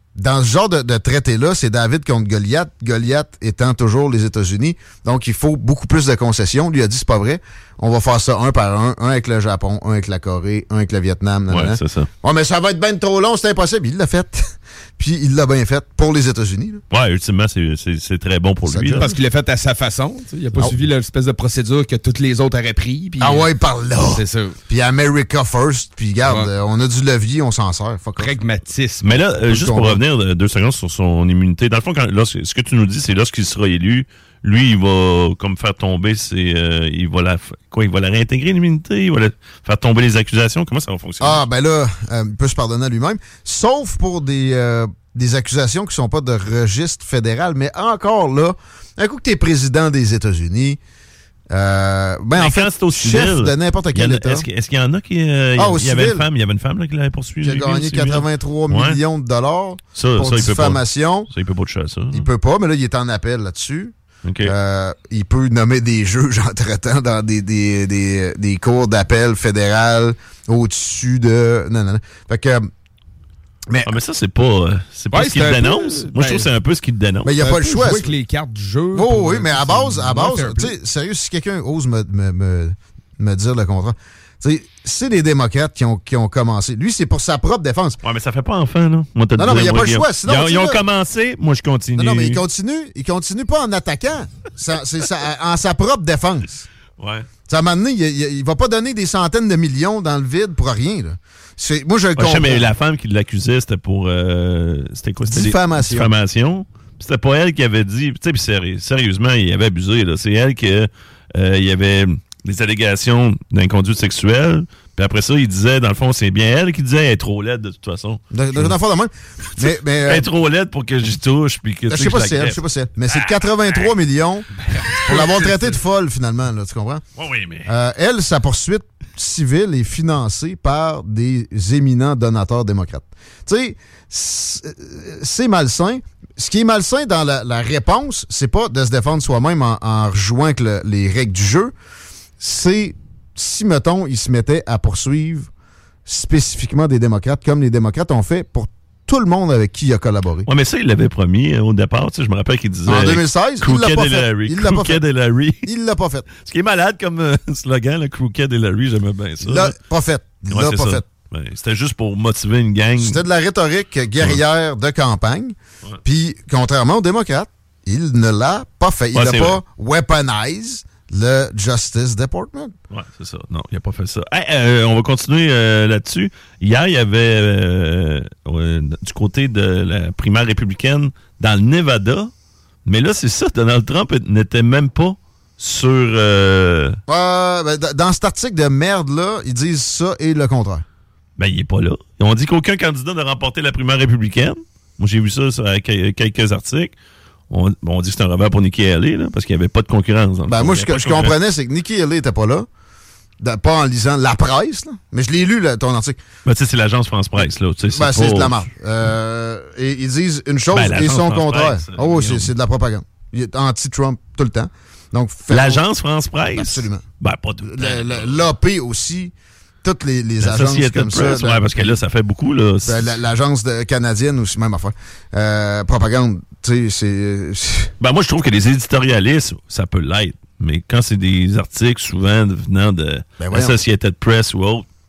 Dans ce genre de, de traité-là, c'est David contre Goliath. Goliath étant toujours les États-Unis. Donc, il faut beaucoup plus de concessions. Lui a dit, c'est pas vrai. On va faire ça un par un. Un avec le Japon, un avec la Corée, un avec le Vietnam. nanana. Ouais, c'est ça. Ouais, mais ça va être bien trop long, c'est impossible. Il l'a fait. Puis il l'a bien fait pour les États-Unis. là. Ouais, ultimement, c'est- c'est c'est très bon pour Ça lui. joue là. Parce qu'il l'a fait à sa façon. tu sais. Il a pas Ah. suivi l'espèce de procédure que toutes les autres auraient pris. puis- euh, Ah ouais, par là. C'est ça. Puis America first. Puis regarde, Ouais. euh, on a du levier, on s'en sert. Fuck off. Pragmatisme. Mais là, euh, juste pour comprends. revenir euh, deux secondes sur son immunité, dans le fond, quand, lorsque- ce que tu nous dis, c'est lorsqu'il sera élu, lui, il va comme faire tomber ses, euh, il va la, f- quoi, il va la réintégrer l'immunité, il va la- faire tomber les accusations. Comment ça va fonctionner Ah, ben là, euh, il peut se pardonner à lui-même. Sauf pour des, euh, des accusations qui sont pas de registre fédéral. Mais encore là, un coup que t'es président des États-unis, euh, Mais ben en quand fait, c'est au chef civil, de n'importe Il y en quel a- État. Est-ce que- est-ce qu'il y en a qui, euh, Ah, au il y avait une civil. femme, il y avait une femme là, qui l'avait poursuivi. Qui a lui, au gagné civil. 83 Ouais. millions de dollars Ça, pour ça, il peut pas. Mm. diffamation. Ça, il peut pas toucher à ça. Il peut pas, mais là, il est en appel là-dessus. OK. Euh, il peut nommer des juges entre-temps dans des, des, des, des cours d'appel fédéral au-dessus de... Non, non, non. Fait que... Mais Ah, mais ça, c'est pas, euh, c'est pas Ouais, ce qu'il c'est un peu- dénonce. Moi, je trouve ben- que c'est un peu ce qu'il dénonce. mais il n'y a Un pas le peu choix. jouer avec les cartes du jeu. Oh, pour, oui, euh, mais à c'est base, à moins base, fair tu play. sais, sérieux, si quelqu'un ose me, me, me, me dire le contraire, tu sais, c'est les démocrates qui ont, qui ont commencé. Lui, c'est pour sa propre défense. Ouais, mais ça fait pas enfant, là. Moi, te le Non, non, dirais, mais y a moi, pas le Guillaume. choix, sinon, Ils ont, tu ils ont vas- commencé, moi, je continue. Non, non, mais il continue. Il continue pas en attaquant. Ça- C'est ça, en sa propre défense. Ouais. Ça, à un moment donné, il, il- il va pas donner des centaines de millions dans le vide pour rien. Là. C'est- Moi, je le Ouais, Ah, je sais, comprends. mais la femme qui l'accusait, c'était pour. euh, c'était quoi C'était des- Diffamation. diffamation. Puis C'était pas elle qui avait dit. Tu sais, puis séri- sérieusement, il avait abusé. là. C'est elle qui. euh, il y avait des allégations d'inconduite sexuelle. Puis après ça, il disait, dans le fond, c'est bien elle qui disait, elle est trop laide de toute façon. De- de- d'en faire de même. Mais, mais, euh, Elle est trop laide pour que j'y touche. Puis que, tu je que sais pas la si c'est elle, crève. je sais pas si c'est elle. Mais c'est 83 millions pour l'avoir traité de folle, finalement, là, tu comprends? Ouais, oui, mais. Euh, elle, sa poursuite civile est financée par des éminents donateurs démocrates. Tu sais, c'est- c'est malsain. Ce qui est malsain dans la, la réponse, c'est pas de se défendre soi-même en, en rejouant avec le- les règles du jeu. C'est si, mettons, ils se mettaient à poursuivre spécifiquement des démocrates, comme les démocrates ont fait pour tout le monde avec qui il a collaboré. Ouais, mais ça, il l'avait promis euh, au départ. Tu sais, je me rappelle qu'il disait. En 2016, il l'a Crooked pas fait. Hillary. Il l'a pas Crooked fait. Hillary. Il l'a pas fait. Ce qui est malade comme euh, slogan, le Crooked Hillary, j'aimais bien ça. Il l'a pas fait. Il Ouais, l'a c'est pas ça. fait. Ouais, C'était juste pour motiver une gang. C'était de la rhétorique guerrière de campagne. Puis, contrairement aux démocrates, il ne l'a pas fait. Il Ouais, n'a c'est pas weaponized le Justice Department. Ouais, c'est ça. Non, il n'a pas fait ça. Hey, euh, on va continuer euh, là-dessus. Hier, il y avait euh, euh, du côté de la primaire républicaine dans le Nevada. Mais là, c'est ça. Donald Trump n'était même pas sur. euh, Euh, ben, d- dans cet article de merde-là, ils disent ça et le contraire. Ben, il n'est pas là. On dit qu'aucun candidat n'a remporté la primaire républicaine. Moi, j'ai vu ça sur euh, que- quelques articles. On, bon, on dit que c'est un revers pour Nikki Haley, là, parce qu'il n'y avait pas de concurrence. dans le Ben, fond. moi, Il y ce avait que pas je de concurrence. comprenais, c'est que Nikki Haley n'était pas là. De- pas en lisant la presse, là. mais je l'ai lu, là, ton article. Ben, tu sais, c'est l'agence France Presse, là. tu sais, Ben, c'est pas- de la merde. Euh, et ils disent une chose Ben, et son l'agence en contraire. presse, Oh, Guillaume. c'est c'est de la propagande. Il est anti-Trump tout le temps. Donc, faites- L'agence France Presse? Absolument. Ben, pas tout. le le- temps. le- l'AP aussi, toutes les, les La agences Associated comme Press, ça. ouais, la- parce que là, ça fait beaucoup, là. la- la- L'agence de- canadienne aussi, même affaire. Euh, propagande, tu sais, c'est. Ben, moi, je trouve que les éditorialistes, ça peut l'être. Mais quand c'est des articles, souvent, venant de Ben, voyons. Associated Press ou autre,